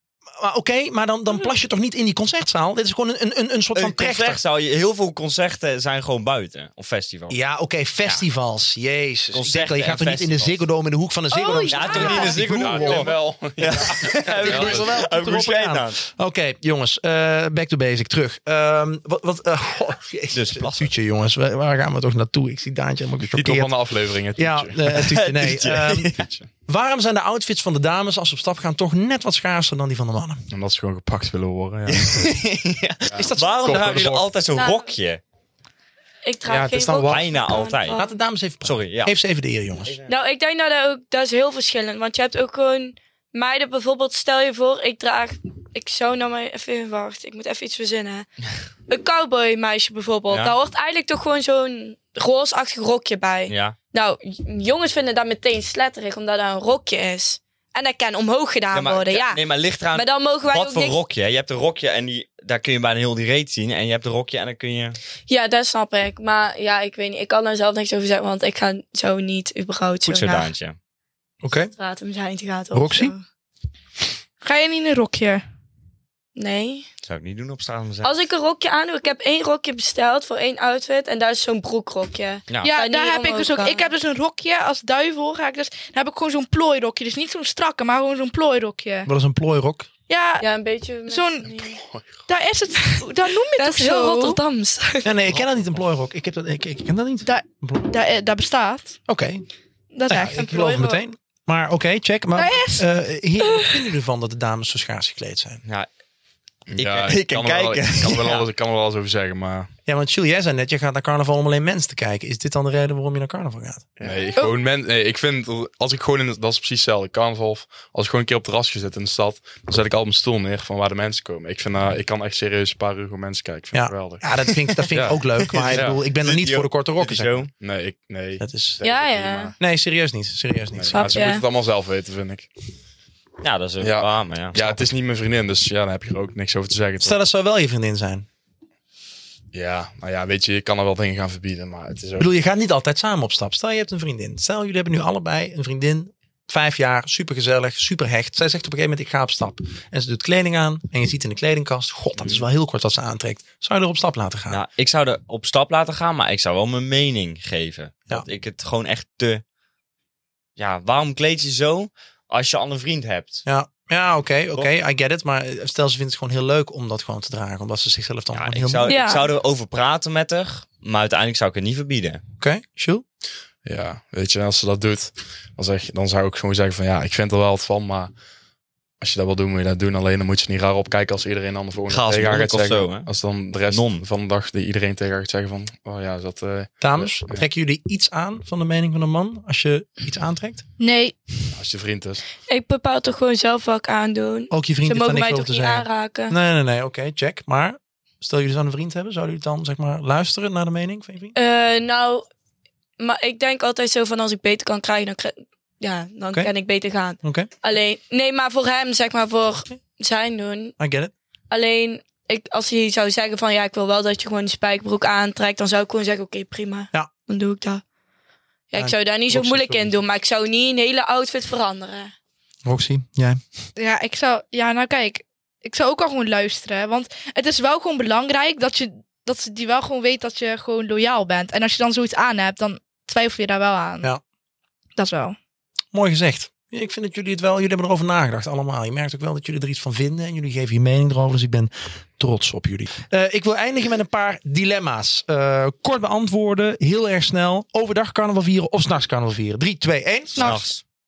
Maar Oké, maar dan, dan plas je toch niet in die concertzaal? Dit is gewoon een, een, een soort van een trechter. concert zou je... Heel veel concerten zijn gewoon buiten. Of festivals. Ja, oké, festivals. Jezus. Ik Concerten denk wel, je gaat en toch niet in de festivals. Ziggo Dome, in de hoek van de Ziggo Dome Oh, staan? Ja, toch niet Dus in de Ziggo die Dome. vloer, Ja, hoor. wel. Heb ik Ja, goed gedaan. Heb ik Erop goed gedaan. gedaan. Oké, jongens. eh, back to basic. Terug. Ehm, wat... wat eh, oh, jezus, Dus het plassen. tuutje, jongens. Waar, waar gaan we toch naartoe? Ik zie Daantje helemaal Titel van gechoqueerd. de aflevering, het Ja, liedje. eh, het tuutje, nee. Tuutje. Ehm, Liedje. waarom zijn de outfits van de dames als ze op stap gaan toch net wat schaarser dan die van de mannen? Omdat ze gewoon gepakt willen worden. Ja. Is dat Waarom Kop door dragen de jullie bocht. altijd zo'n Nou, rokje? Ik draag Ja, het geen Oh. is dan broek. wel- Bijna altijd. Laat de dames even praten. Sorry, ja. Geef ze even de eer, jongens. Nou, ik denk dat dat ook... Dat is heel verschillend. Want je hebt ook gewoon... Meiden bijvoorbeeld, stel je voor, ik draag... Ik zou nou maar even... Wacht, ik moet even iets verzinnen. Een cowboy meisje bijvoorbeeld. Ja. Daar hoort eigenlijk toch gewoon zo'n roze-achtig rokje bij. Ja. Nou, j- jongens vinden dat meteen sletterig, omdat dat een rokje is. en dat kan omhoog gedaan worden. Ja. Nee, maar ligt eraan maar dan mogen wij wat ook voor niks... rokje. hè? Je hebt een rokje en die, daar kun je bijna heel die reet zien. En je hebt een rokje en dan kun je... Ja, dat snap ik. Maar ja, ik weet niet. Ik kan daar zelf niks over zeggen, want ik ga zo niet überhaupt Goed zo zo, naar Daantje. Oké. de straat om zijn te gaan. of Roxy? zo. Ga je niet in een rokje? Nee. Zou ik niet doen op straat om te zeggen. Als ik een rokje aan doe, ik heb één rokje besteld voor één outfit en daar is zo'n broekrokje. Ja. Ja, Wanneer daar heb omhoog ik dus ook. kan. Ik heb dus een rokje als duivel. Ga ik dus, dan heb ik gewoon zo'n plooirokje. Dus niet zo'n strakke, maar gewoon zo'n plooirokje. Wat is een plooirok? Ja, Ja, een beetje... met- Zo'n- Nee. daar is het. Daar noem je het Dat toch is heel zo? Rotterdams. Ja, nee, ik ken dat niet, een plooirok. Ik, heb dat, ik, ik ken dat niet. Daar- Een plooi- Daar, eh, daar bestaat. Oké, Dat is nou ja, echt. ik geloof het meteen. Maar oké, check. Maar Daar is. eh, hier, wat vinden jullie ervan dat de dames zo schaars gekleed zijn? Ja, Ja, ik kan er kijken. Wel, ik, kan er wel, Ja. alles- ik kan er wel eens over zeggen, maar Ja, want Jules, jij zei net, je gaat naar carnaval om alleen mensen te kijken. Is dit dan de reden waarom je naar carnaval gaat? nee, ik, Oh. gewoon men, nee, ik vind, als ik gewoon in, het- dat is precies hetzelfde, carnaval, of als ik gewoon een keer op het terrasje zit in de stad, dan zet ik al op mijn stoel neer van waar de mensen komen. Ik, vind, eh, ik kan echt serieus een paar uur gewoon mensen kijken, ik vind Ja. het geweldig. Ja, dat vind ik, dat vind ik Ja. ook leuk. Maar ik, Ja. bedoel, ik ben er Zit niet die voor de ook- korte rokken. zeg maar. zo. Nee, ik, nee. Dat is, Ja, Nee, ja. maar- nee, serieus niet. Serieus niet. Nee, maar ze je? moeten het allemaal zelf weten, vind ik. Ja, dat is ook Ja. waar, maar ja. Ja, het is niet mijn vriendin, dus ja, dan heb je er ook niks over te zeggen. toch? Stel dat zou wel je vriendin zijn. Ja, nou ja, weet je, je kan er wel dingen gaan verbieden, maar het is Ik ook... bedoel, je gaat niet altijd samen op stap. Stel, je hebt een vriendin. Stel, jullie hebben nu allebei een vriendin. Vijf jaar, supergezellig, superhecht. Zij zegt op een gegeven moment, ik ga op stap. En ze doet kleding aan en je ziet in de kledingkast... God, dat is wel heel kort wat ze aantrekt. Zou je er op stap laten gaan? Nou, ik zou er op stap laten gaan, maar ik zou wel mijn mening geven. Ja. Dat ik het gewoon echt te... Ja, waarom kleed je zo als je al een vriend hebt? Ja, ja oké, oké, I get it. Maar eh, stel, ze vindt het gewoon heel leuk om dat gewoon te dragen. Omdat ze zichzelf dan Ja, gewoon ik heel... zou, mooi- Ja. ik zou erover praten met haar, maar uiteindelijk zou ik het niet verbieden. Oké, Jules? Ja, weet je, als ze dat doet, dan, zeg, dan zou ik gewoon zeggen van ja, ik vind er wel wat van, maar als je dat wil doen, moet je dat doen. Alleen dan moet je niet raar opkijken als iedereen anders voor Ga als tegen haar gaat monnik of zeggen. zo, hè? als dan de rest Non. van de dag die iedereen tegen haar gaat zeggen van, oh ja, is dat... eh, Dames, Ja. trekken jullie iets aan van de mening van een man als je iets aantrekt? Nee. als je vriend is. Ik bepaal toch gewoon zelf wat ik aandoen. Ook je vriend Ze heeft mogen daar niks mij toch over te niet zeggen. aanraken. Nee, nee, nee, oké, check. Maar stel jullie zouden een vriend hebben, zouden jullie dan zeg maar luisteren naar de mening van je vriend? Eh, nou, maar ik denk altijd zo van als ik beter kan krijgen, dan, kri- ja, dan Oké. kan ik beter gaan. Oké, Alleen, nee, maar voor hem, zeg maar, voor zijn doen. I get it. Alleen, ik, als hij zou zeggen van ja, ik wil wel dat je gewoon die spijkerbroek aantrekt, dan zou ik gewoon zeggen, oké, prima. Ja. Dan doe ik dat. Ja, Ja, ik zou daar niet zo Roxy, moeilijk sorry. in doen, maar ik zou niet een hele outfit veranderen. Roxy, jij? Ja, ik zou. Ja, nou kijk. Ik zou ook al gewoon luisteren. Want het is wel gewoon belangrijk dat je. Dat ze die wel gewoon weet dat je gewoon loyaal bent. En als je dan zoiets aan hebt, dan twijfel je daar wel aan. Ja. Dat is wel. Mooi gezegd. Ja, Ik vind dat jullie het wel, jullie hebben erover nagedacht allemaal. Je merkt ook wel dat jullie er iets van vinden en jullie geven je mening erover. Dus ik ben trots op jullie. Eh, ik wil eindigen met een paar dilemma's. Eh, kort beantwoorden, heel erg snel. Overdag carnaval vieren of s'nachts carnaval vieren. 3, 2, 1. S'nachts. Nou,